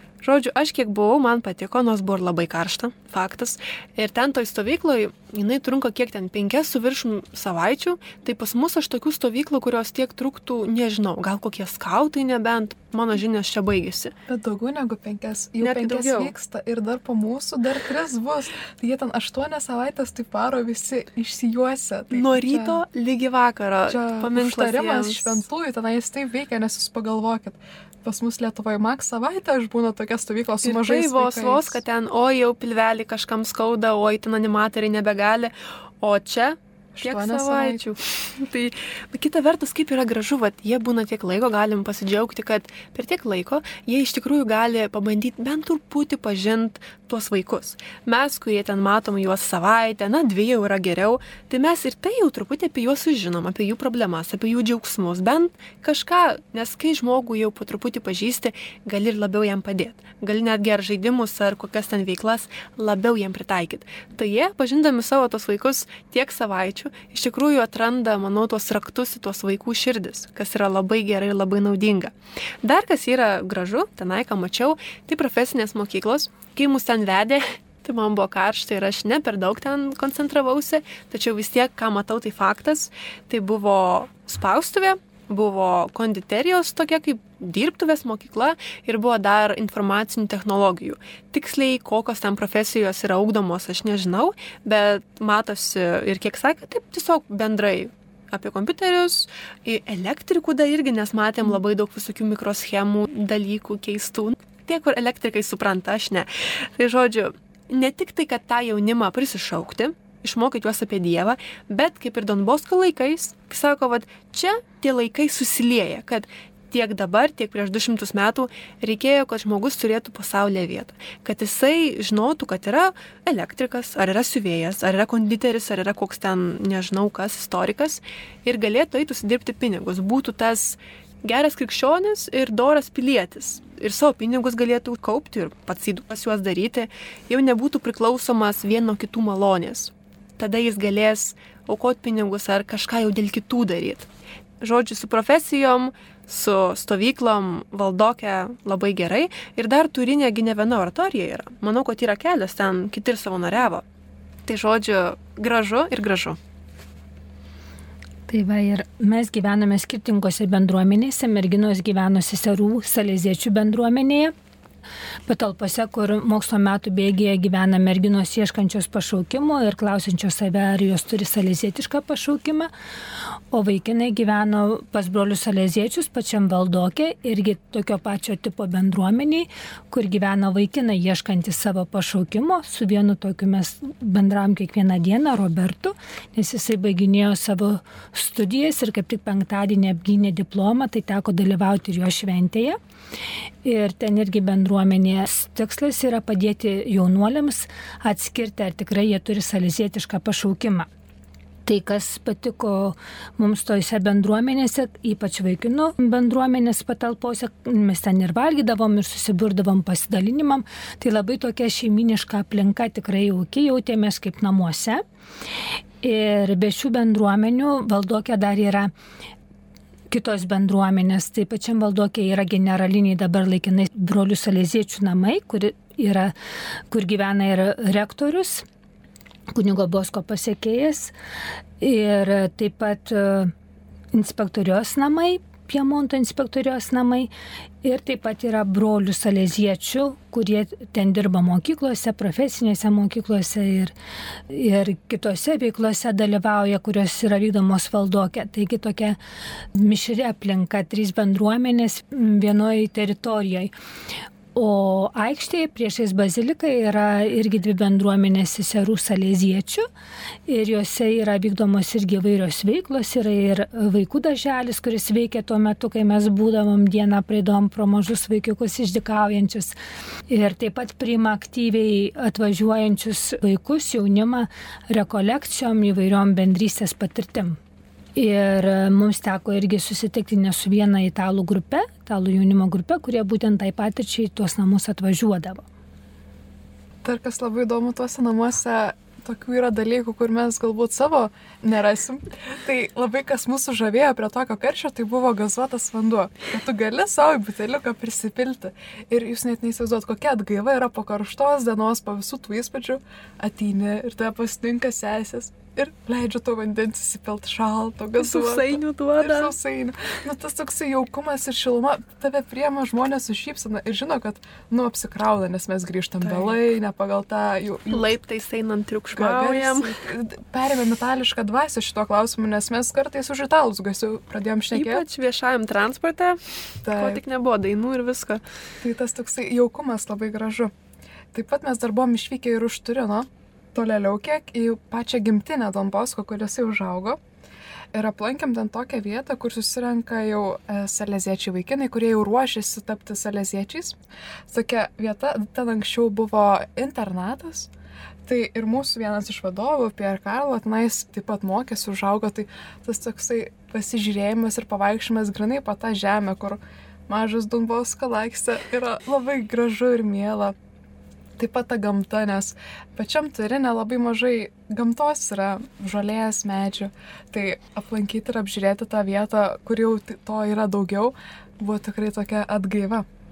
Žodžiu, aš kiek buvau, man patiko, nors buvo labai karšta, faktas. Ir ten toj stovykloje, jinai trunka kiek ten, penkias su viršum savaičių, tai pas mus aš tokių stovyklų, kurios tiek truktų, nežinau, gal kokie skautai nebent, mano žinios čia baigėsi. Bet daugiau negu penkias, jau Netgi penkias daugiau. vyksta ir dar po mūsų dar tris bus. Tai jie ten aštuonias savaitės tai paro visi išsijuose. Tai Nuo čia- ryto lygi vakaro. Čia paminklas užtarimas jiems. šventųjų, tenais taip veikia, nes jūs pagalvokit, pas mus Lietuvoje maks savaitę aš būna tokia stovykla su Ir mažais tai vos vos, kad ten, oi, jau pilvelį kažkam skauda, oi, ten animatoriai nebegali, o čia Kiek savaičių. tai kita vertus, kaip yra gražu, kad jie būna tiek laiko, galim pasidžiaugti, kad per tiek laiko jie iš tikrųjų gali pabandyti bent truputį pažinti tuos vaikus. Mes, kurie ten matom juos savaitę, na, dvi jau yra geriau, tai mes ir tai jau truputį apie juos sužinom, apie jų problemas, apie jų džiaugsmus, bent kažką, nes kai žmogų jau po truputį pažįsti, gali ir labiau jam padėti. Gali netgi ar žaidimus, ar kokias ten veiklas labiau jam pritaikyti. Tai jie, pažindami savo tos vaikus tiek savaičių, iš tikrųjų atranda, manau, tuos raktus į tuos vaikų širdis, kas yra labai gerai ir labai naudinga. Dar kas yra gražu, tenai, ką mačiau, tai profesinės mokyklos, kai mus ten vedė. Tai man buvo karšta ir aš ne per daug ten koncentravausi, tačiau vis tiek, ką matau, tai faktas. Tai buvo spaustuvė, buvo konditerijos tokia kaip dirbtuvės mokykla ir buvo dar informacinių technologijų. Tiksliai, kokios ten profesijos yra augdomos, aš nežinau, bet matosi ir kiek sakė, taip tiesiog bendrai apie kompiuterius, elektrikų dar irgi, nes matėm labai daug visokių mikroschemų, dalykų keistų. Tie, kur elektrikai supranta, aš ne. Tai žodžiu, ne tik tai, kad tą jaunimą prisišaukti, išmokyti juos apie Dievą, bet kaip ir Donbosko laikais, kai sako, kad čia tie laikai susilieja, kad tiek dabar, tiek prieš 200 metų reikėjo, kad žmogus turėtų pasaulyje vietą. Kad jisai žinotų, kad yra elektrikas, ar yra siuvėjas, ar yra konditeris, ar yra koks ten, nežinau kas, istorikas ir galėtų eiti užsidirbti pinigus. Būtų tas geras krikščionis ir doras pilietis. Ir savo pinigus galėtų kaupti ir pats įduos juos daryti, jau nebūtų priklausomas vieno kitų malonės. Tada jis galės aukoti pinigus ar kažką jau dėl kitų daryti. Žodžiu, su profesijom, su stovyklom valdokė labai gerai ir dar turinėgi ne viena oratorija yra. Manau, kad yra kelios, ten kiti ir savanoriavo. Tai žodžiu, gražu ir gražu. Tai va ir mes gyvename skirtingose bendruomenėse, merginos gyveno seserų salėziečių bendruomenėje, patalpose, kur mokslo metų bėgėje gyvena merginos ieškančios pašaukimo ir klausinčios save, ar jos turi salėzietišką pašaukimą, o vaikinai gyveno pas brolius salėziečius pačiam valdokė, irgi tokio pačio tipo bendruomeniai, kur gyvena vaikinai ieškantys savo pašaukimo, su vienu tokiu mes bendram kiekvieną dieną, Robertu, nes jisai baiginėjo savo studijas ir kaip tik penktadienį apgynė diplomą, tai teko dalyvauti ir jo šventėje. Ir ten irgi bendruomenės tikslas yra padėti jaunuoliams atskirti, ar tikrai jie turi salizietišką pašaukimą. Tai, kas patiko mums tojose bendruomenėse, ypač vaikinų bendruomenės patalpose, mes ten ir valgydavom, ir susiburdavom pasidalinimam, tai labai tokia šeiminiška aplinka tikrai jaukiai jautėmės kaip namuose. Ir be šių bendruomenių valdokė dar yra kitos bendruomenės. Taip pačiam valdokė yra generaliniai dabar laikinai brolių salėziečių namai, kur, yra, kur gyvena ir rektorius, kunigo Bosko pasiekėjas. Ir taip pat e, inspektorios namai, Piemonto inspektorijos namai ir taip pat yra brolių salėziečių, kurie ten dirba mokyklose, profesinėse mokyklose ir, ir kitose veiklose dalyvauja, kurios yra vykdomos valdokė. Taigi tokia mišri aplinka, trys bendruomenės vienoje teritorijoje. O aikštėje priešais baziliką yra irgi dvi bendruomenės seserų salėziečių ir juose yra vykdomos irgi vairios veiklos. Yra ir vaikų daželis, kuris veikia tuo metu, kai mes būdavom dieną praeidom pro mažus vaikiukus išdikaujančius. Ir taip pat priima aktyviai atvažiuojančius vaikus, jaunimą rekolekcijom įvairiom bendrystės patirtim. Ir e, mums teko irgi susitikti ne su viena italų grupe, italų jaunimo grupe, kurie būtent tai patirčiai tuos namus atvažiuodavo. Dar kas labai įdomu tuose namuose, tokių yra dalykų, kur mes galbūt savo nerasim. Tai labai kas mūsų žavėjo prie tokio karščio, tai buvo gazuotas vanduo. Kad tu gali savo buteliuką prisipilti. Ir jūs net neįsivaizduot, kokia atgaiva yra po karštos dienos, po visų tų įspūdžių, ateini ir tave pasitinka sesės ir leidžiu to vandens įsipilti šalto, gazuoto. Sausainių duoda. Sausainių. Nu, tas toksai jaukumas ir šiluma, tave priema žmonės su šypsena ir žino, kad, nu, apsikrauna, nes mes grįžtam Taip. vėlai, ne pagal tą jų... jų Laiptais einant triukšmaujam. Perėmėm itališką dvasę šito klausimu, nes mes kartais už italus gasiu pradėjom šnekėti. Ypač viešajam transporte, ko Taip. tik nebuvo dainų ir visko. Tai tas toksai jaukumas labai gražu. Taip pat mes dar buvom išvykę ir už Turino, tolėliau kiek į pačią gimtinę Donbosko, kuriuose užaugo. Ir aplankėm ten tokią vietą, kur susirenka jau e, saleziečiai vaikinai, kurie jau ruošiasi tapti saleziečiais. Tokia vieta, ten anksčiau buvo internatas. Tai ir mūsų vienas iš vadovų, Pierre Carlo, tenais taip pat mokėsi, užaugo, tai tas toksai pasižiūrėjimas ir pavaikščiojimas grinai po tą žemę, kur mažas Donbosko laikste yra labai gražu ir miela taip pat ta gamta, nes pačiam turinė labai mažai gamtos yra, žolės, medžių. Tai aplankyti ir apžiūrėti tą vietą, kur jau to yra daugiau, buvo tikrai tokia atgaiva.